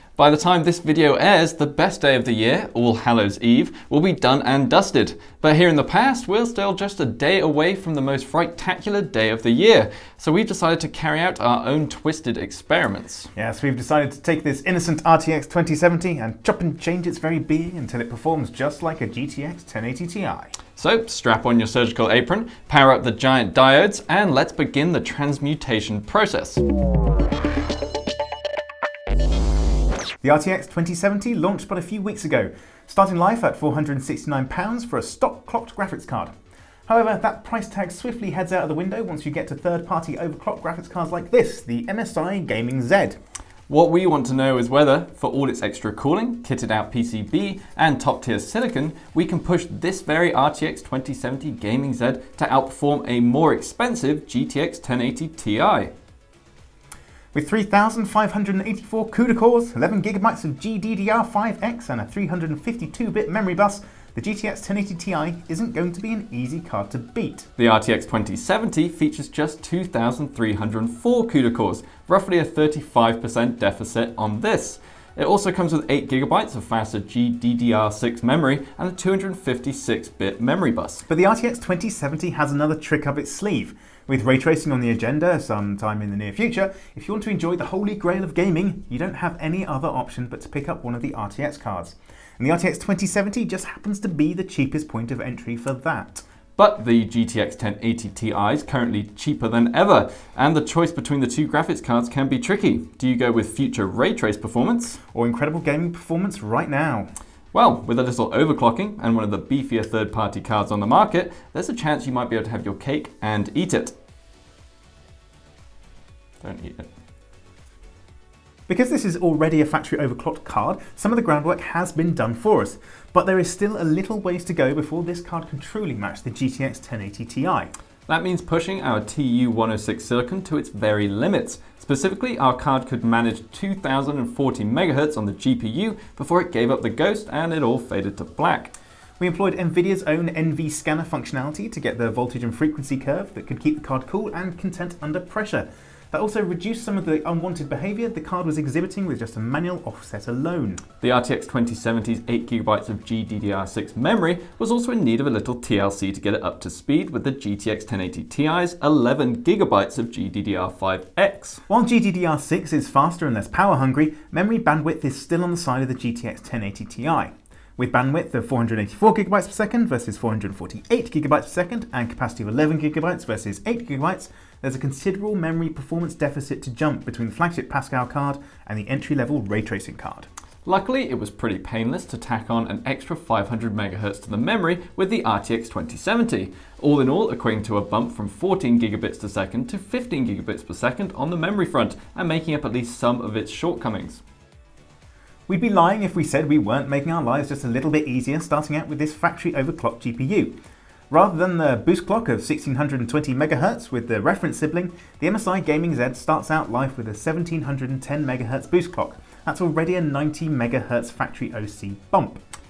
By the time this video airs, the best day of the year, All Hallows Eve, will be done and dusted. But here in the past, we're still just a day away from the most frigtacular day of the year. So we've decided to carry out our own twisted experiments. Yes, we've decided to take this innocent RTX 2070 and chop and change its very being until it performs just like a GTX 1080 Ti. So strap on your surgical apron, power up the giant diodes, and let's begin the transmutation process. The RTX 2070 launched but a few weeks ago, starting life at £469 for a stock clocked graphics card. However, that price tag swiftly heads out of the window once you get to third-party overclocked graphics cards like this, the MSI Gaming Z. What we want to know is whether, for all its extra cooling, kitted out PCB, and top tier silicon, we can push this very RTX 2070 Gaming Z to outperform a more expensive GTX 1080 Ti. With 3,584 CUDA cores, 11GB of GDDR5X and a 352-bit memory bus, the GTX 1080 Ti isn't going to be an easy card to beat. The RTX 2070 features just 2,304 CUDA cores, roughly a 35% deficit on this. It also comes with 8GB of faster GDDR6 memory and a 256-bit memory bus. But the RTX 2070 has another trick up its sleeve. With ray tracing on the agenda sometime in the near future, if you want to enjoy the holy grail of gaming, you don't have any other option but to pick up one of the RTX cards. And the RTX 2070 just happens to be the cheapest point of entry for that. But the GTX 1080 Ti is currently cheaper than ever, and the choice between the two graphics cards can be tricky. Do you go with future ray trace performance? Or incredible gaming performance right now? Well, with a little overclocking and one of the beefier third-party cards on the market, there's a chance you might be able to have your cake and eat it. Don't eat it. Because this is already a factory overclocked card, some of the groundwork has been done for us, but there is still a little ways to go before this card can truly match the GTX 1080 Ti. That means pushing our TU106 silicon to its very limits. Specifically, our card could manage 2040 MHz on the GPU before it gave up the ghost and it all faded to black. We employed NVIDIA's own NV scanner functionality to get the voltage and frequency curve that could keep the card cool and content under pressure. That also reduced some of the unwanted behaviour the card was exhibiting with just a manual offset alone. The RTX 2070's 8GB of GDDR6 memory was also in need of a little TLC to get it up to speed with the GTX 1080 Ti's 11GB of GDDR5X. While GDDR6 is faster and less power hungry, memory bandwidth is still on the side of the GTX 1080 Ti. With bandwidth of 484GB per second versus 448GB per second and capacity of 11GB versus 8GB, there's a considerable memory performance deficit to jump between the flagship Pascal card and the entry-level ray tracing card. Luckily, it was pretty painless to tack on an extra 500 MHz to the memory with the RTX 2070, all in all equating to a bump from 14 gigabits per second to 15 gigabits per second on the memory front and making up at least some of its shortcomings. We'd be lying if we said we weren't making our lives just a little bit easier starting out with this factory overclocked GPU. Rather than the boost clock of 1620 MHz with the reference sibling, the MSI Gaming Z starts out life with a 1710 MHz boost clock. That's already a 90 MHz factory OC bump.